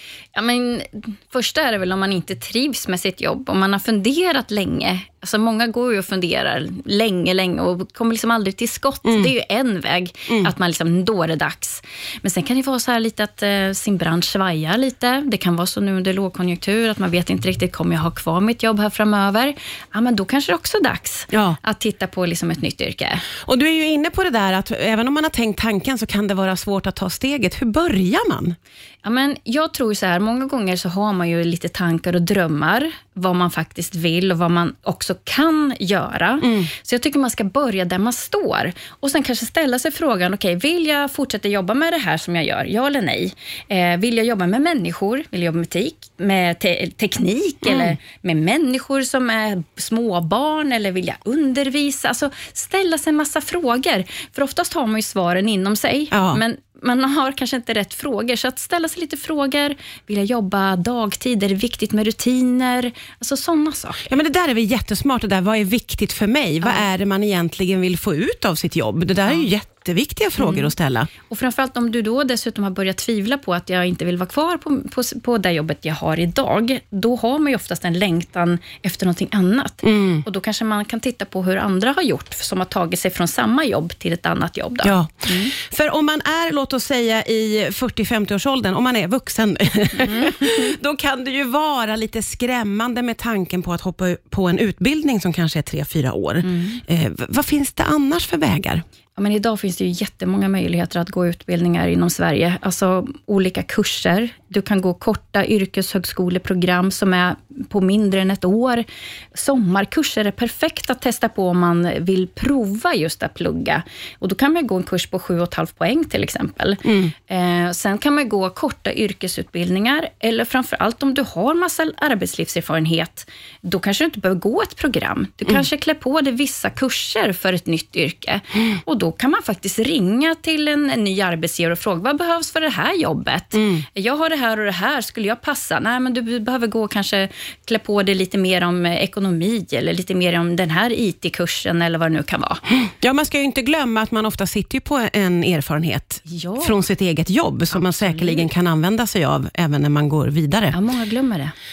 Ja, men, första är det väl om man inte trivs med sitt jobb, om man har funderat länge. Alltså, många går ju och funderar länge, länge och kommer liksom aldrig till skott. Det är ju en väg, att man liksom, då är det dags. Men sen kan det vara så här lite att eh, sin bransch svajar lite. Det kan vara så nu under lågkonjunktur, att man vet inte riktigt, kommer jag ha kvar mitt jobb här framöver? Ja, men då kanske det också är dags Ja. att titta på liksom ett nytt yrke. Och du är ju inne på det där att även om man har tänkt tanken så kan det vara svårt att ta steget. Hur börjar man? Ja, men jag tror så här, många gånger så har man ju lite tankar och drömmar, vad man faktiskt vill och vad man också kan göra. Så jag tycker man ska börja där man står och sen kanske ställa sig frågan, okej, vill jag fortsätta jobba med det här som jag gör? Ja eller nej? Eh, vill jag jobba med människor? Vill jag jobba med, tik, med te- teknik eller med människor som är småbarn eller vill jag undervisa? Alltså ställa sig en massa frågor, för oftast har man ju svaren inom sig, Ja. men man har kanske inte rätt frågor, så att ställa sig lite frågor. Vill jag jobba dagtid? Är det viktigt med rutiner? Alltså sådana saker. Ja, men det där är väl jättesmart. Det där, vad är viktigt för mig? Vad är det man egentligen vill få ut av sitt jobb? Det där är ju jätteviktiga frågor att ställa. Och framförallt om du då dessutom har börjat tvivla på att jag inte vill vara kvar på, på, på det jobbet jag har idag, då har man ju oftast en längtan efter någonting annat. Och då kanske man kan titta på hur andra har gjort, som har tagit sig från samma jobb till ett annat jobb. Då. Ja. För om man är, låt oss säga i 40-50-årsåldern, om man är vuxen, då kan det ju vara lite skrämmande med tanken på att hoppa på en utbildning som kanske är 3-4 år. Eh, v- vad finns det annars för vägar? Ja, men idag finns det ju jättemånga möjligheter att gå utbildningar inom Sverige. Alltså olika kurser. Du kan gå korta yrkeshögskoleprogram som är på mindre än ett år. Sommarkurser är perfekt att testa på om man vill prova just att plugga. Och då kan man gå en kurs på 7,5 poäng till exempel. Eh, sen kan man gå korta yrkesutbildningar, eller framför allt om du har massa arbetslivserfarenhet, då kanske du inte behöver gå ett program. Du kanske klär på dig vissa kurser för ett nytt yrke. Och då kan man faktiskt ringa till en, en ny arbetsgivare och fråga, vad behövs för det här jobbet? Jag har det här och det här, skulle jag passa? Nej, men du behöver gå och kanske klä på dig lite mer om eh, ekonomi, eller lite mer om den här IT-kursen, eller vad det nu kan vara. Ja, man ska ju inte glömma att man ofta sitter på en erfarenhet Ja. från sitt eget jobb, som man säkerligen kan använda sig av även när man går vidare. Ja, många glömmer det.